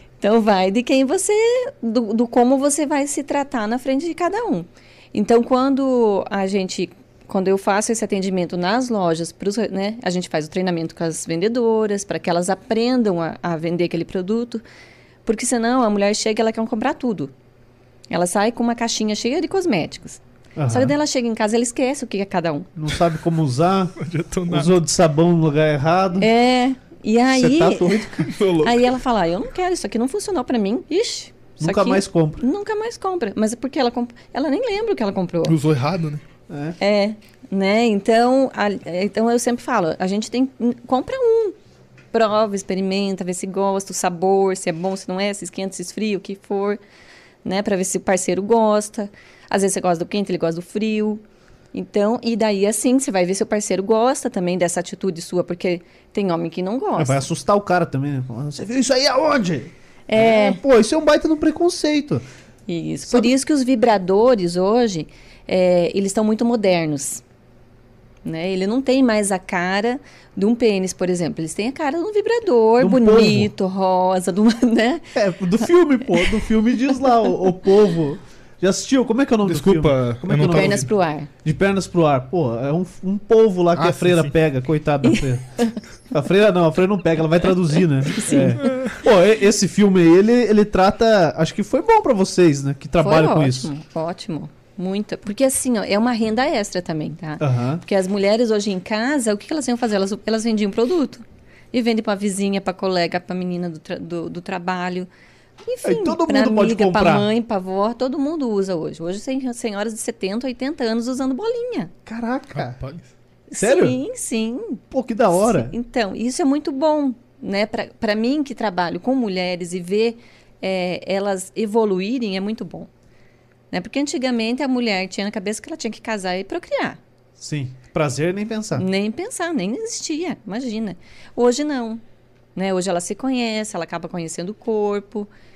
Então vai de quem você, do, do como você vai se tratar na frente de cada um. Então quando a gente, quando eu faço esse atendimento nas lojas, pros, né, a gente faz o treinamento com as vendedoras para que elas aprendam a, a vender aquele produto, porque senão a mulher chega e ela quer comprar tudo. Ela sai com uma caixinha cheia de cosméticos. Aham. Só que daí ela chega em casa, ela esquece o que é cada um. Não sabe como usar, usou de sabão no lugar errado. É. E aí, tá aí ela fala: ah, "Eu não quero isso aqui, não funcionou para mim". Ixi. Nunca aqui- mais compra. Nunca mais compra. Mas é porque ela comp... ela nem lembra o que ela comprou. Usou errado, né? É. É, né? Então, a- é, então eu sempre falo, a gente tem compra um. Prova, experimenta, vê se gosta, o sabor, se é bom, se não é, se esquenta, se esfria, o que for, né, para ver se o parceiro gosta. Às vezes você gosta do quente, ele gosta do frio. Então, e daí assim, você vai ver se o parceiro gosta também dessa atitude sua, porque tem homem que não É, gosta. vai assustar o cara também, né? Você viu isso aí aonde? É. Pô, isso é um baita no preconceito. Isso. Sabe- Por isso que os vibradores hoje, é, eles estão muito modernos. Né? Ele não tem mais a cara de um pênis, por exemplo. Eles têm a cara de um vibrador um bonito, rosa, de uma, né? É, do filme, pô. Do filme diz lá, o, o povo. Já assistiu? Como é que é o nome do Desculpa, filme? É é o não nome? tava Pernas pro ar. De pernas pro ar. Pô, é um, um polvo lá que Ah, a sim, freira sim. pega, coitada da freira. a freira não, a freira não pega, ela vai traduzir, né? É. Pô, e- esse filme aí, ele, ele trata. Acho que foi bom pra vocês, né? Que trabalham Foi com ótimo, isso. Ótimo. Muita. Porque assim, ó, é uma renda extra também, tá? Porque as mulheres hoje em casa, o que que elas iam fazer? Elas, elas vendiam produto. E vendem pra vizinha, pra colega, pra menina do, tra- do, do trabalho. Enfim, Aí todo pra mundo pode amiga, pra comprar. mãe, pra avó, todo mundo usa hoje. Hoje tem senhoras de 70, 80 anos usando bolinha. Caraca. Rapaz. Sério? Sim, sim. Pô, que da hora. Sim. Então, isso é muito bom, né? Pra pra mim que trabalho com mulheres e ver é, elas evoluírem é muito bom. Né? Porque antigamente a mulher tinha na cabeça que ela tinha que casar e procriar. Sim. Prazer nem pensar. Nem pensar, nem existia, imagina. Hoje não. Né? Hoje ela se conhece, ela acaba conhecendo o corpo,